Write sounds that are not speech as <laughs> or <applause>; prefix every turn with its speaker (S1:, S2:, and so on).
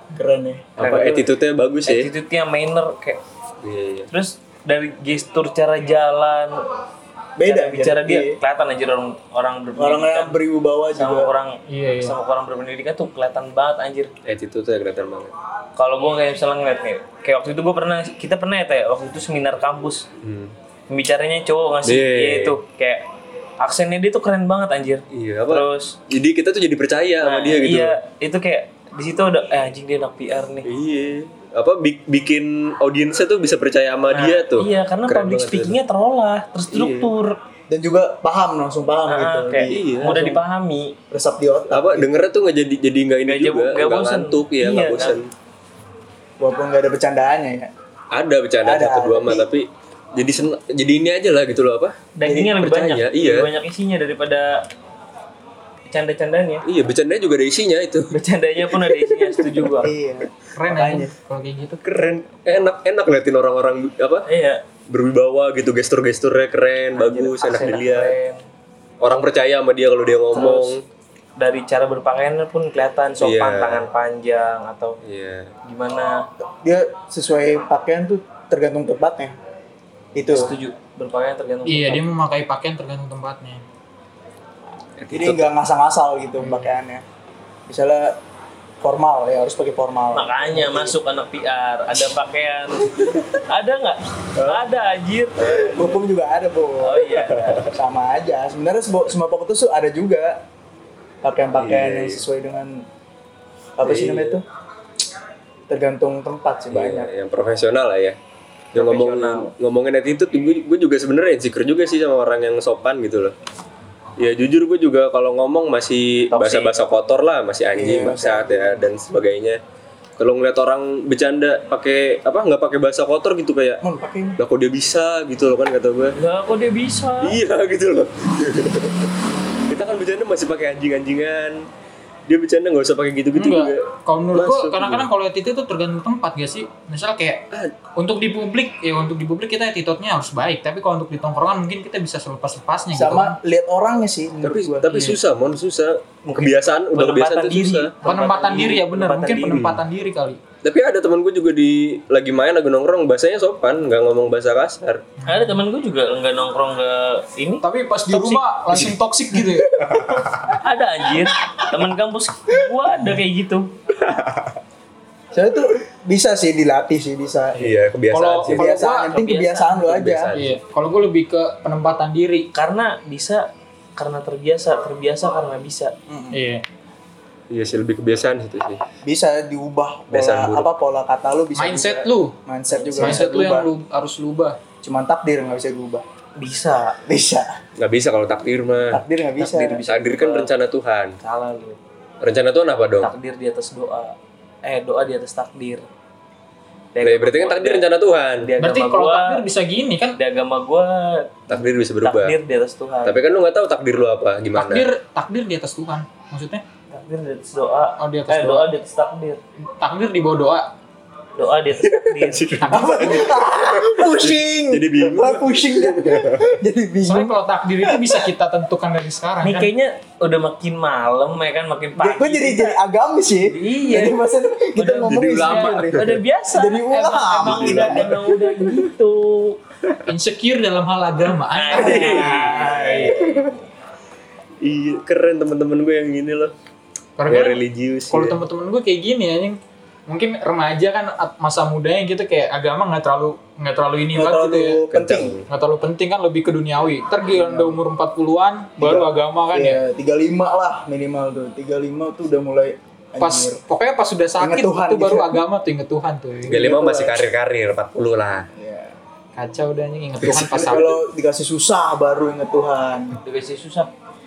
S1: Keren ya.
S2: apa attitude-nya bagus ya
S3: Attitude-nya manner kayak
S2: iya iya
S3: terus dari gestur cara jalan
S1: Beda,
S3: cara bicara
S1: Jar.
S3: dia
S1: Iya.
S3: kelihatan aja orang orang
S1: Orang yang
S3: berpendidikan
S1: berwibawa
S3: sama
S1: juga.
S3: orang
S4: Iya, iya.
S3: sama orang berpendidikan tuh kelihatan banget anjir
S2: attitude-nya kelihatan banget
S3: kalau gue kayak misalnya ngeliat nih kayak waktu itu gue pernah kita pernah ya Teh, waktu itu seminar kampus
S2: hmm.
S3: pembicaranya cowok ngasih
S2: Iya.
S3: dia itu kayak aksennya dia tuh keren banget anjir
S2: iya apa
S3: terus
S2: jadi kita tuh jadi percaya
S3: nah,
S2: sama dia gitu
S3: iya itu kayak di situ ada eh, anjing dia anak PR nih
S2: Iya. Apa bi- bikin audiensnya tuh bisa percaya sama dia tuh.
S3: iya karena
S2: Keren
S3: public
S2: banget,
S3: speakingnya terolah terstruktur
S1: Dan juga paham langsung paham
S3: Nah,
S1: gitu.
S3: kayak
S1: Di-
S2: Iya,
S3: mudah dipahami
S1: Resap di otak.
S2: Apa dengernya tuh nggak jadi jadi nggak ini
S3: Nggak
S2: juga,
S3: jabo- nggak
S2: nggak
S3: bosen.
S2: ngantuk ya, nggak
S3: Iya,
S2: bosan.
S1: Walaupun nggak ada bercandaannya ya.
S2: Ada bercanda
S1: Ada,
S2: satu dua mah
S1: tapi-
S2: tapi jadi sen- jadi ini aja lah gitu loh apa?
S3: dagingnya lebih
S2: percaya,
S3: banyak
S2: iya.
S3: lebih banyak isinya daripada canda-candanya
S2: Iya, bercandanya juga ada isinya itu.
S3: bercandanya pun ada isinya setuju gua
S1: Iya.
S4: keren aja
S1: Makanya.
S4: kalau kayak gitu
S2: Keren, enak enak liatin orang-orang apa?
S3: iya
S2: berwibawa gitu gestur-gesturnya keren, bagus, enak
S3: aksen
S2: dilihat.
S3: keren.
S2: Orang percaya sama dia kalau dia ngomong.
S3: dari cara berpakaiannya pun kelihatan sopan
S2: Iya.
S3: tangan panjang atau
S2: Iya.
S3: gimana
S1: Dia sesuai pakaian tuh tergantung tempatnya. Gitu. Itu.
S3: setuju berpakaian tergantung
S4: iya dia
S3: tempat.
S4: memakai pakaian tergantung tempatnya
S1: Jadi nggak ngasal-ngasal gitu pakaiannya. Misalnya formal ya harus pakai formal.
S3: makanya masuk anak PR ada pakaian ada nggak ada anjir
S1: Hukum juga ada,
S3: oh
S1: Bo.
S3: iya
S1: Sama aja. Sebenarnya semua, semua fakultas tuh ada juga pakaian-pakaian
S2: Iya,
S1: yang
S2: iya.
S1: sesuai dengan apa sih
S2: Iya.
S1: namanya itu? Tergantung tempat sih banyak.
S2: Iya, yang profesional lah ya. Yang ngomong ngomongin attitude, gue, gue juga sebenarnya insecure juga sih sama orang yang sopan gitu loh. Ya jujur gue juga kalau ngomong masih
S3: Toxic.
S2: bahasa-bahasa kotor lah, masih anjing,
S1: Iya,
S2: bangsat ya dan sebagainya. Kalau ngeliat orang bercanda pakai apa nggak pakai bahasa kotor gitu kayak,
S1: Mon, pakai
S2: lah kok dia bisa gitu loh kan kata gue.
S3: lah kok dia bisa
S2: Iya <laughs> gitu loh. Kita kan bercanda masih pakai anjing-anjingan. Dia bercanda nggak usah pakai gitu-gitu
S4: Enggak.
S2: juga.
S4: Kalau menurut gua
S2: Masuk
S4: kadang-kadang kalau attitude itu tergantung tempat gak sih? Misal kayak untuk di publik ya untuk di publik kita attitude-nya harus baik, tapi kalau untuk di tongkrongan mungkin kita bisa selepas-lepasnya gitu.
S1: sama lihat orangnya sih
S2: tapi
S1: menurut gua.
S2: tapi susah mon susah kebiasaan udah kebiasaan
S3: penempatan
S2: tuh
S3: diri
S2: susah
S4: Penempatan diri ya benar, mungkin
S3: diri.
S4: penempatan diri kali.
S2: tapi ada teman gue juga di lagi main lagi nongkrong bahasanya sopan nggak ngomong bahasa kasar
S3: ada temen gue juga nggak nongkrong ke ini
S4: Tapi pas di rumah langsung toksik gitu ya.
S3: ada anjir temen kampus gua ada kayak gitu
S1: Saya tuh bisa sih dilatih sih bisa.
S2: iya kebiasaan
S4: Kalau-
S2: sih
S4: kalau-
S1: Kebiasaan,
S4: gua-
S1: yang penting kebiasaan lu aja.
S2: kebiasaan.
S4: Iya, kalau gua lebih ke penempatan diri.
S3: karena bisa karena terbiasa terbiasa karena bisa
S4: Iya.
S2: iya sih lebih kebiasaan sih itu sih
S1: Bisa diubah
S2: Kebiasaan
S1: pola
S2: buruk.
S1: apa pola kata lu bisa
S4: Mindset
S1: juga.
S4: lu.
S1: Mindset juga
S4: Mindset
S1: bisa
S4: lu yang
S1: diubah.
S4: lu harus lubah.
S1: Cuman takdir nggak bisa diubah.
S3: bisa
S1: Bisa.
S2: nggak bisa kalau takdir mah
S1: Takdir nggak bisa.
S3: Takdir bisa.
S2: takdir kan rencana Tuhan
S3: salah lu
S2: rencana Tuhan apa dong
S3: takdir di atas doa eh doa di atas takdir
S2: Lah, ya berarti kan takdir rencana Tuhan
S1: Ya,
S3: di agama
S4: Berarti kalau
S3: gua
S4: takdir bisa gini kan
S3: di agama gua
S2: takdir bisa berubah
S3: takdir di atas Tuhan
S2: tapi kan lu nggak tahu takdir lu apa gimana
S4: takdir takdir di atas Tuhan. Maksudnya
S3: takdir di atas doa
S4: Oh, di atas
S3: eh doa.
S4: doa.
S3: di atas takdir
S4: takdir di bawah doa.
S3: doa di atas
S1: <laughs>
S3: takdir
S1: Apa?
S2: <laughs>
S1: pusing.
S2: Jadi bingung.
S1: Wah, pusing. ya.
S2: <laughs>
S1: Jadi
S4: Soalnya
S1: bingung.
S4: kalau takdir itu bisa kita tentukan dari sekarang
S3: ini
S4: kan.
S3: kayaknya udah makin malam ya kan makin pagi
S1: Gue jadi jadi agamis sih.
S3: Iya.
S1: Jadi maksudnya kita
S3: Udah
S1: ngomongin
S2: jadi ulama.
S1: sendiri.
S3: udah biasa
S1: gitu. Jadi ulama.
S3: emang, emang udah emang udah gitu
S4: Insecure dalam hal agama.
S3: Anjay.
S2: Iya, keren teman-teman gue yang gini loh.
S4: Karena
S2: Kayak
S4: kan
S2: religius.
S4: kalau
S2: ya.
S4: temen-temen gue kayak gini ya, yang mungkin remaja kan at- masa mudanya gitu kayak agama nggak terlalu nggak terlalu ini
S1: Nggak
S4: banget gitu
S1: terlalu
S4: ya.
S1: penting.
S4: Nggak terlalu penting kan lebih ke duniawi. Ntar gila udah umur 40-an baru agama kan ya.
S1: Iya, 35 lah minimal tuh. 35 tuh udah mulai
S4: Pas
S1: anjir.
S4: pokoknya pas sudah sakit
S1: Ingat Tuhan
S4: itu baru
S1: gitu.
S4: agama tuh inget Tuhan tuh.
S2: Tiga lima masih karir-karir, 40 lah.
S1: Iya.
S4: Kacau udah anjing inget Tuhan pas sakit.
S1: Kalau dikasih susah baru inget Tuhan.
S3: dikasih susah